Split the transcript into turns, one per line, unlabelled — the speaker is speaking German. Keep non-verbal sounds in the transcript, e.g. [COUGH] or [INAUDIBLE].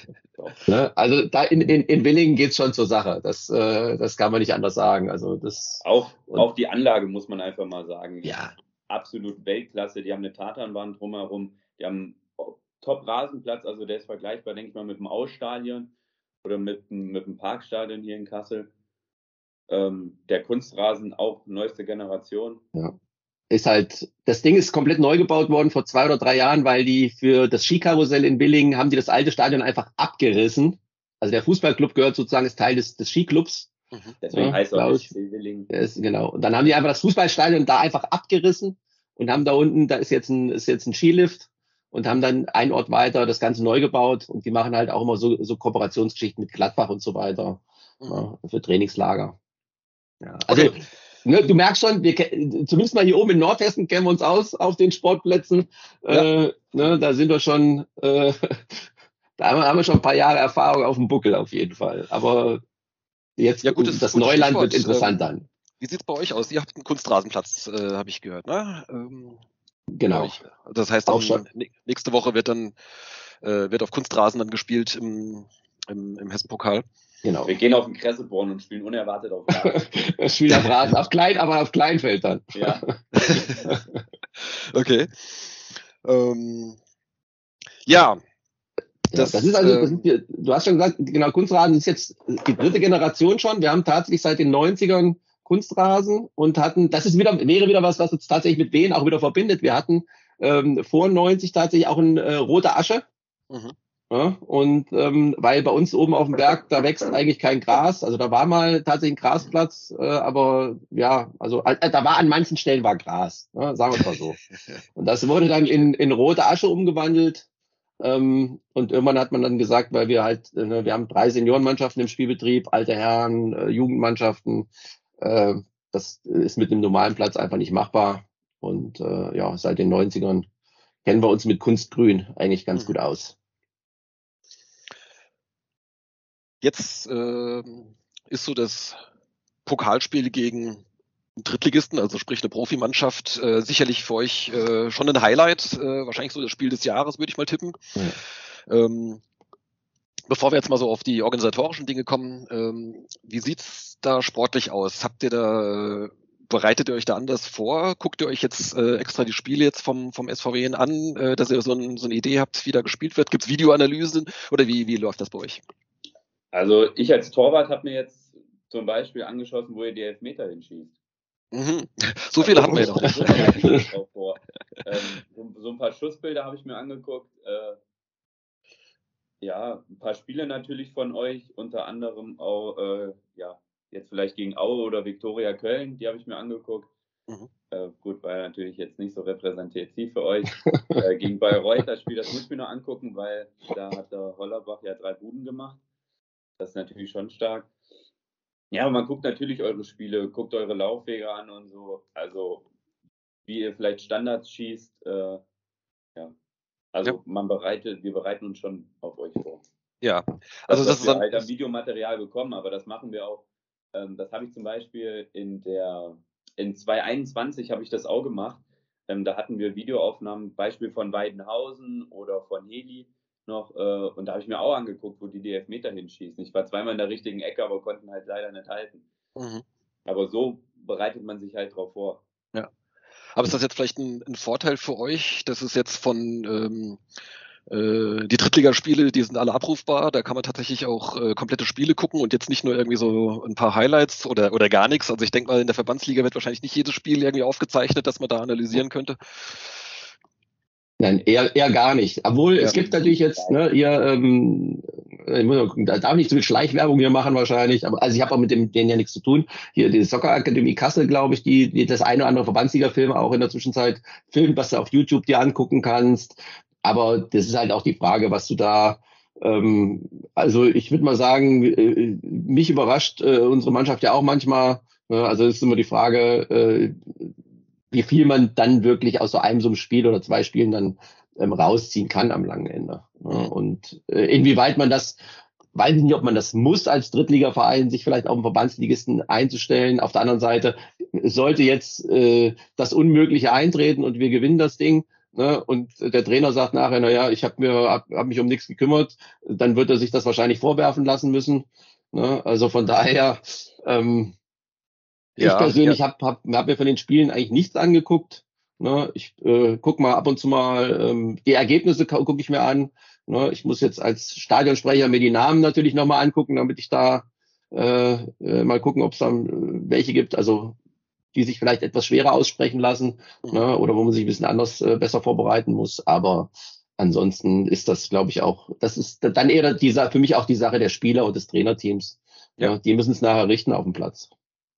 [LAUGHS] ne? also da in, in, in Willingen geht's schon zur Sache. Das, äh, das kann man nicht anders sagen. Also das
auch, und, auch die Anlage muss man einfach mal sagen.
Ja.
Absolut Weltklasse. Die haben eine Tatanwand drumherum, die haben Top-Rasenplatz, also der ist vergleichbar, denke ich mal, mit dem Ausstadion oder mit, mit dem Parkstadion hier in Kassel. Ähm, der Kunstrasen auch neueste Generation.
Ja. Ist halt, das Ding ist komplett neu gebaut worden vor zwei oder drei Jahren, weil die für das Skikarussell in Billingen haben die das alte Stadion einfach abgerissen. Also der Fußballclub gehört sozusagen, ist Teil des, des Skiclubs.
Mhm. Deswegen ja, heißt auch ich. Willingen.
Ist, genau. Und dann haben die einfach das Fußballstadion da einfach abgerissen und haben da unten, da ist jetzt ein, ist jetzt ein Skilift und haben dann einen Ort weiter das Ganze neu gebaut und die machen halt auch immer so, so Kooperationsgeschichten mit Gladbach und so weiter mhm. ja, für Trainingslager. Ja, also okay. ne, du merkst schon, wir zumindest mal hier oben in Nordhessen kennen wir uns aus auf den Sportplätzen. Ja. Äh, ne, da sind wir schon, äh, [LAUGHS] da haben wir schon ein paar Jahre Erfahrung auf dem Buckel auf jeden Fall. Aber jetzt ja, gut, das, das Neuland wird interessant dann.
Wie sieht's bei euch aus? Ihr habt einen Kunstrasenplatz, äh, habe ich gehört, ne? Ähm,
Genau.
Das heißt, auch schon. nächste Woche wird dann äh, wird auf Kunstrasen dann gespielt im, im, im Hessen-Pokal.
Genau. Wir gehen auf den Kresseborn und spielen unerwartet auf
Rasen. [LAUGHS] spielen auf Rasen, auf klein, aber auf Kleinfeld dann.
Ja. [LAUGHS]
okay. Ähm, ja.
Das, ja, das ist also, das ist, du hast schon gesagt, genau, Kunstrasen ist jetzt die dritte Generation schon. Wir haben tatsächlich seit den 90ern Kunstrasen und hatten, das ist wieder, wäre wieder was, was uns tatsächlich mit Wehen auch wieder verbindet. Wir hatten ähm, vor 90 tatsächlich auch ein äh, rote Asche. Mhm. Ja, und ähm, weil bei uns oben auf dem Berg, da wächst eigentlich kein Gras. Also da war mal tatsächlich ein Grasplatz, äh, aber ja, also äh, da war an manchen Stellen war Gras, ja, sagen wir es mal so. [LAUGHS] Und das wurde dann in, in rote Asche umgewandelt. Ähm, und irgendwann hat man dann gesagt, weil wir halt, äh, wir haben drei Seniorenmannschaften im Spielbetrieb, alte Herren, äh, Jugendmannschaften, äh, das ist mit einem normalen Platz einfach nicht machbar. Und äh, ja, seit den 90ern kennen wir uns mit Kunstgrün eigentlich ganz mhm. gut aus.
Jetzt äh, ist so das Pokalspiel gegen Drittligisten, also sprich eine Profimannschaft, äh, sicherlich für euch äh, schon ein Highlight, äh, wahrscheinlich so das Spiel des Jahres, würde ich mal tippen. Ja. Ähm, bevor wir jetzt mal so auf die organisatorischen Dinge kommen, ähm, wie sieht's da sportlich aus? Habt ihr da, bereitet ihr euch da anders vor? Guckt ihr euch jetzt äh, extra die Spiele jetzt vom, vom SVW an, äh, dass ihr so, ein, so eine Idee habt, wie da gespielt wird? Gibt es Videoanalysen oder wie, wie läuft das bei euch?
Also ich als Torwart habe mir jetzt zum Beispiel angeschossen, wo ihr die Elfmeter hinschießt.
Mhm. So viele also, haben wir ja noch nicht.
ähm, so, so, ein paar Schussbilder habe ich mir angeguckt. Äh, ja, ein paar Spiele natürlich von euch, unter anderem auch äh, ja, Jetzt vielleicht gegen Aue oder Viktoria Köln, die habe ich mir angeguckt. Mhm. Äh, gut, war natürlich jetzt nicht so repräsentativ für euch. [LAUGHS] äh, gegen Bayreuth, das Spiel, das muss ich mir nur angucken, weil da hat der Hollerbach ja drei Buden gemacht. Das ist natürlich schon stark. Ja, man guckt natürlich eure Spiele, guckt eure Laufwege an und so. Also, wie ihr vielleicht Standards schießt. Äh, ja. Also, ja. man bereitet, wir bereiten uns schon auf euch vor.
Ja,
also das, das ist wir halt am Videomaterial bekommen, aber das machen wir auch. Ähm, das habe ich zum Beispiel in der in 2021 habe ich das auch gemacht. Ähm, da hatten wir Videoaufnahmen, Beispiel von Weidenhausen oder von Heli noch, äh, und da habe ich mir auch angeguckt, wo die die Elfmeter hinschießen. Ich war zweimal in der richtigen Ecke, aber konnten halt leider nicht halten. Mhm. Aber so bereitet man sich halt drauf vor.
Ja. Aber ist das jetzt vielleicht ein, ein Vorteil für euch, dass es jetzt von ähm, äh, die Drittligaspiele, die sind alle abrufbar, da kann man tatsächlich auch äh, komplette Spiele gucken und jetzt nicht nur irgendwie so ein paar Highlights oder, oder gar nichts. Also ich denke mal, in der Verbandsliga wird wahrscheinlich nicht jedes Spiel irgendwie aufgezeichnet, dass man da analysieren könnte.
Nein, eher, eher gar nicht. Obwohl, ja. es gibt natürlich jetzt, ne, ihr, ähm, ich muss gucken, da darf nicht so viel Schleichwerbung hier machen wahrscheinlich, aber also ich habe auch mit dem, denen ja nichts zu tun. Hier die Soccer Akademie Kassel, glaube ich, die, die das eine oder andere Verbandsliga-Film auch in der Zwischenzeit filmt, was du auf YouTube dir angucken kannst. Aber das ist halt auch die Frage, was du da ähm, also ich würde mal sagen, äh, mich überrascht äh, unsere Mannschaft ja auch manchmal. Ne? Also es ist immer die Frage, äh, wie viel man dann wirklich aus so einem so einem Spiel oder zwei Spielen dann ähm, rausziehen kann am langen Ende. Ne? Und äh, inwieweit man das, weiß ich nicht, ob man das muss als Drittligaverein, sich vielleicht auf den Verbandsligisten einzustellen. Auf der anderen Seite sollte jetzt äh, das Unmögliche eintreten und wir gewinnen das Ding. Ne, und der Trainer sagt nachher, na ja, ich habe mir hab, hab mich um nichts gekümmert, dann wird er sich das wahrscheinlich vorwerfen lassen müssen. Ne, also von daher, ähm, ja, ich persönlich ja. habe hab, hab mir von den Spielen eigentlich nichts angeguckt. Ne? Ich äh, guck mal ab und zu mal ähm, die Ergebnisse gucke ich mir an. Ne? Ich muss jetzt als Stadionsprecher mir die Namen natürlich nochmal angucken, damit ich da äh, äh, mal gucken, ob es dann äh, welche gibt, also die sich vielleicht etwas schwerer aussprechen lassen mhm. ne? oder wo man sich ein bisschen anders äh, besser vorbereiten muss. Aber ansonsten ist das, glaube ich, auch, das ist dann eher die, für mich auch die Sache der Spieler und des Trainerteams. Ja. ja die müssen es nachher richten auf dem Platz.